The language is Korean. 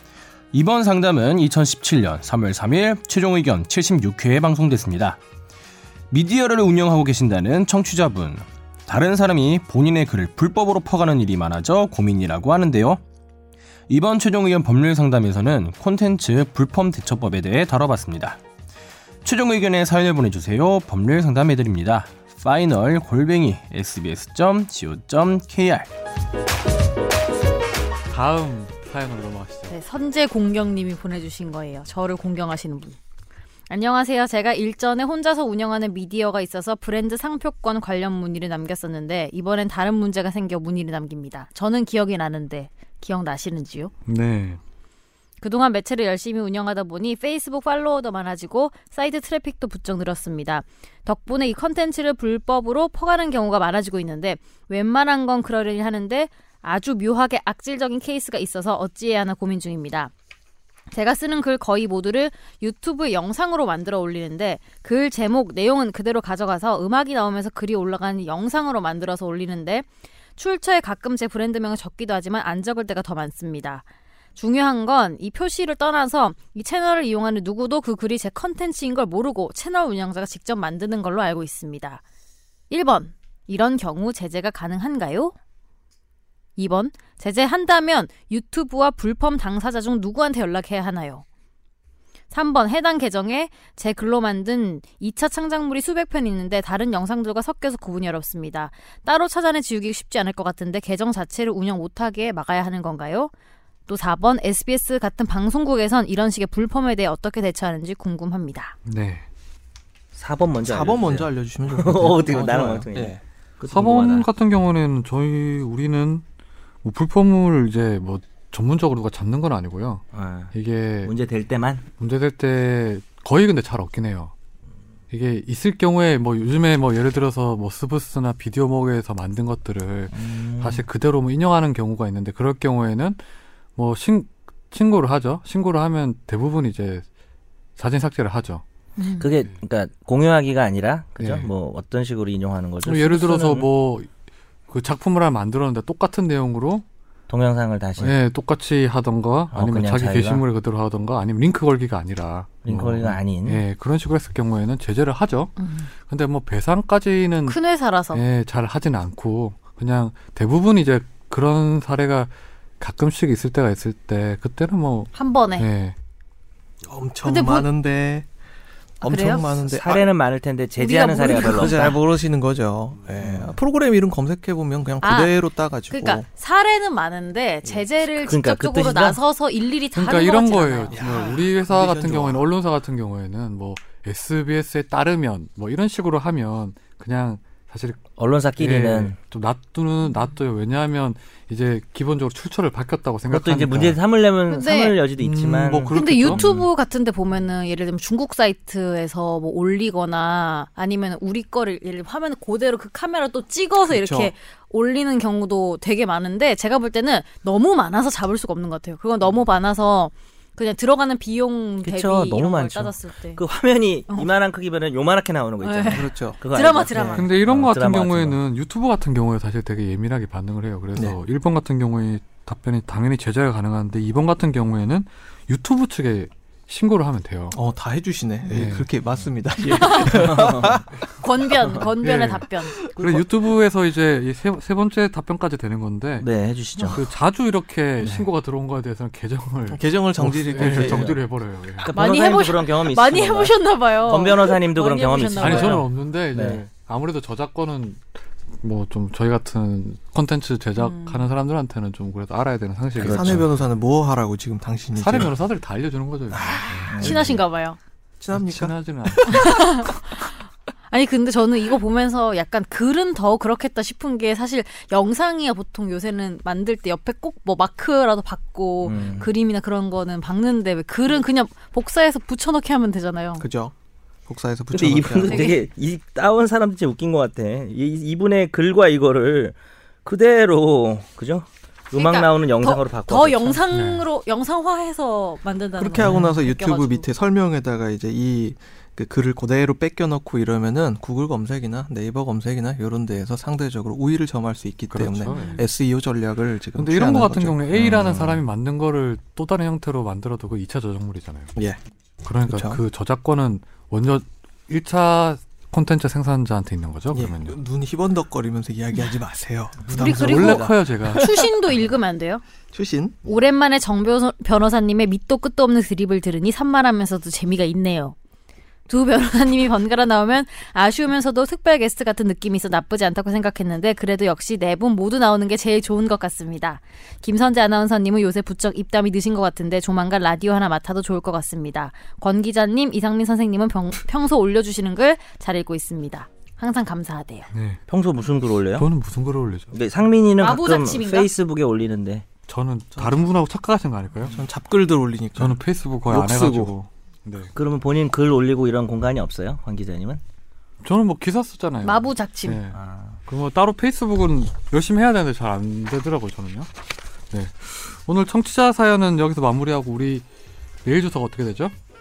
이번 상담은 2017년 3월 3일 최종의견 76회에 방송됐습니다. 미디어를 운영하고 계신다는 청취자분. 다른 사람이 본인의 글을 불법으로 퍼가는 일이 많아져 고민이라고 하는데요. 이번 최종 의견 법률 상담에서는 콘텐츠 불법 대처법에 대해 다뤄봤습니다. 최종 의견에 사연을 보내주세요. 법률 상담해드립니다. 파이널 골뱅이 sbs.co.kr 다음 사연으로 넘어가시죠. 네, 선제 공경님이 보내주신 거예요. 저를 공경하시는 분. 안녕하세요. 제가 일전에 혼자서 운영하는 미디어가 있어서 브랜드 상표권 관련 문의를 남겼었는데 이번엔 다른 문제가 생겨 문의를 남깁니다. 저는 기억이 나는데 기억나시는지요? 네. 그동안 매체를 열심히 운영하다 보니 페이스북 팔로워도 많아지고 사이트 트래픽도 부쩍 늘었습니다. 덕분에 이 컨텐츠를 불법으로 퍼가는 경우가 많아지고 있는데 웬만한 건 그러려니 하는데 아주 묘하게 악질적인 케이스가 있어서 어찌해야 하나 고민 중입니다. 제가 쓰는 글 거의 모두를 유튜브 영상으로 만들어 올리는데 글 제목 내용은 그대로 가져가서 음악이 나오면서 글이 올라간 영상으로 만들어서 올리는데 출처에 가끔 제 브랜드명을 적기도 하지만 안 적을 때가 더 많습니다. 중요한 건 이 표시를 떠나서 이 채널을 이용하는 누구도 그 글이 제 컨텐츠인 걸 모르고 채널 운영자가 직접 만드는 걸로 알고 있습니다. 1번. 이런 경우 제재가 가능한가요? 2번. 제재한다면 유튜브와 불법 당사자 중 누구한테 연락해야 하나요? 3번. 해당 계정에 제 글로 만든 2차 창작물이 수백 편 있는데 다른 영상들과 섞여서 구분이 어렵습니다. 따로 찾아내 지우기 쉽지 않을 것 같은데 계정 자체를 운영 못하게 막아야 하는 건가요? 또 4번 SBS 같은 방송국에선 이런 식의 불펌에 대해 어떻게 대처하는지 궁금합니다. 네. 4번 먼저. 4번 먼저 알려주세요. 알려주시면 좋을 것 같아요. 어, 어떻게 나랑 좋아요. 어떻게? 네. 그것도 4번 궁금하다. 같은 경우는 저희 우리는 뭐 불법물 이제 뭐 전문적으로 누가 잡는 건 아니고요. 아, 네. 이게 문제 될 때만. 문제될 때 거의 근데 잘 없긴 해요. 이게 있을 경우에 뭐 요즘에 뭐 예를 들어서 뭐 스브스나 비디오 먹에서 만든 것들을 다시 그대로 뭐 인용하는 경우가 있는데 그럴 경우에는 뭐 신, 신고를 하죠. 신고를 하면 대부분 이제 사진 삭제를 하죠. 그게 그러니까 공유하기가 아니라 그죠? 네. 뭐 어떤 식으로 인용하는 거죠? 그리고 예를 들어서 쓰는 뭐 그 작품을 하나 만들었는데 똑같은 내용으로 동영상을 다시 예, 똑같이 하던가 어, 아니면 그냥 자기 자기가? 게시물에 그대로 하던가 아니면 링크 걸기가 아니라 링크가 어, 아닌 예, 그런 식으로 했을 경우에는 제재를 하죠. 음. 근데 뭐 배상까지는 큰 회사라서 예, 잘 하진 않고 그냥 대부분 이제 그런 사례가 가끔씩 있을 때가 있을 때 그때는 뭐 한 번에 예, 엄청 근데 뭐- 많은데 아, 엄청 그래요? 많은데 사례는 많을 텐데 제재하는 사례가 별로 그거 없다. 잘 모르시는 거죠. 예. 프로그램 이름 검색해 보면 그냥 음. 아, 그대로 따가지고 어. 그러니까 사례는 많은데 제재를 그러니까 그 직접적으로 뜻이죠? 나서서 일일이 다 그러니까 하는 이런 것 같진 거예요. 않아요. 뭐 우리 회사 컨디션 같은 좋아. 경우에는 언론사 같은 경우에는 뭐 SBS에 따르면 뭐 이런 식으로 하면 그냥 사실 언론사끼리는 예, 좀 놔두는 놔둬요. 왜냐하면 이제 기본적으로 출처를 밝혔다고 그것도 생각하니까. 이제 문제 삼으려면 근데- 삼을 여지도 음, 있지만 뭐 그렇- 근데 그렇겠죠? 유튜브 같은데 보면은 예를 들면 중국 사이트에서 뭐 올리거나 아니면 우리 거를 예를 들면 화면 그대로 그 카메라 또 찍어서 그쵸. 이렇게 올리는 경우도 되게 많은데 제가 볼 때는 너무 많아서 잡을 수가 없는 것 같아요. 그건 너무 많아서 그냥 들어가는 비용 대비 그쵸, 너무 이런 걸 많죠. 따졌을 때 그 화면이 어. 네. 이만한 크기면은 요만하게 나오는 거 있잖아요. 그렇죠. 그거 드라마, 알죠? 드라마. 근데 이런 어, 거 같은 드라마 같은 경우에는 유튜브 같은 경우에 사실 되게 예민하게 반응을 해요. 그래서 네. 일 1번 같은 경우에 답변이 당연히 제재가 가능한데 2번 같은 경우에는 유튜브 측에 신고를 하면 돼요. 어, 다 해주시네. 예, 예. 그렇게 맞습니다. 예. 권변 권변의 예. 답변. 그래서 유튜브에서 이제 이 세, 세 번째 답변까지 되는 건데 네, 어. 해주시죠. 네. 그 자주 이렇게 신고가 들어온 거에 대해서는 계정을 계정을 정지를 예, 이렇게 정지를 해버려요. 예. 그러니까 많이 변호사님도 해보셨- 그런 경험이 많이 있으신가요? 해보셨나 봐요. 권 변호사님도 그런 많이 경험이 있으신 해보셨나 아니 봐요. 저는 없는데 이제 네. 아무래도 저작권은 뭐 좀 저희 같은 콘텐츠 제작하는 사람들한테는 좀 그래도 알아야 되는 상식이 사내 변호사는 뭐 하라고 지금 당신이 그렇죠. 사례 지금- 변호사들 다 알려주는 거죠. 이제. 아, 친하신가 봐요. 친합니까? 친하지는 않. 아니 근데 저는 이거 보면서 약간 글은 더 그렇겠다 싶은 게 사실 영상이야 보통 요새는 만들 때 옆에 꼭 뭐 마크라도 받고 음. 그림이나 그런 거는 박는데 왜 글은 그냥 복사해서 붙여넣기 하면 되잖아요. 음. 그죠. 복사해서 근데 붙여넣기. 이분도 하는- 되게- 되게 이 따온 사람들 진짜 웃긴 것 같아. 이, 이분의 글과 이거를 그대로 그죠? 음악 그러니까 나오는 영상으로 더, 바꿔. 더 영상으로 영상화해서 만든다는 네. 그렇게 거예요. 하고 나서 유튜브 웃겨가지고. 밑에 설명에다가 이제 이 그 글을 그대로 뺏겨 넣고 이러면은 구글 검색이나 네이버 검색이나 이런 데에서 상대적으로 우위를 점할 수 있기 때문에 예. SEO 전략을 지금 근데 이런 거 취하는 같은 거죠. 음. 경우에 A라는 사람이 만든 거를 또 다른 형태로 만들어도 그 2차 저작물이잖아요. 예. 그러니까 그쵸. 그 저작권은 먼저 1차 콘텐츠 생산자한테 있는 거죠. 예, 그러면요. 눈 희번덕거리면서 이야기하지 마세요. 우리 부담스러워. 그리고- 원래 커요 제가. 추신도 읽으면 안 돼요? 출신 오랜만에 정 변호- 변호사님의 밑도 끝도 없는 드립을 들으니 산만하면서도 재미가 있네요. 두 변호사님이 번갈아 나오면 아쉬우면서도 특별 게스트 같은 느낌이 있어 나쁘지 않다고 생각했는데 그래도 역시 네 분 모두 나오는 게 제일 좋은 것 같습니다. 김선재 아나운서님은 요새 부쩍 입담이 느신 것 같은데 조만간 라디오 하나 맡아도 좋을 것 같습니다. 권 기자님, 이상민 선생님은 병- 평소 올려주시는 글 잘 읽고 있습니다. 항상 감사하대요. 네. 평소 무슨 글 올려요? 저는 무슨 글을 올리죠? 근데 상민이는 가끔 마부잡침인가? 페이스북에 올리는데 저는 다른 분하고 착각하신 거 아닐까요? 전 잡글들 올리니까. 저는 페이스북 거의 안 그렇죠. 욕 쓰고. 해가지고. 네. 그러면 본인 글 올리고 이런 공간이 없어요? 권 기자님은? 저는 뭐 기사 쓰잖아요. 마부작침. 네. 아, 그뭐 따로 페이스북은 열심히 해야 되는데 잘 안 되더라고요 저는요. 네. 오늘 청취자 사연은 여기서 마무리하고 우리 메일 주소가 어떻게 되죠?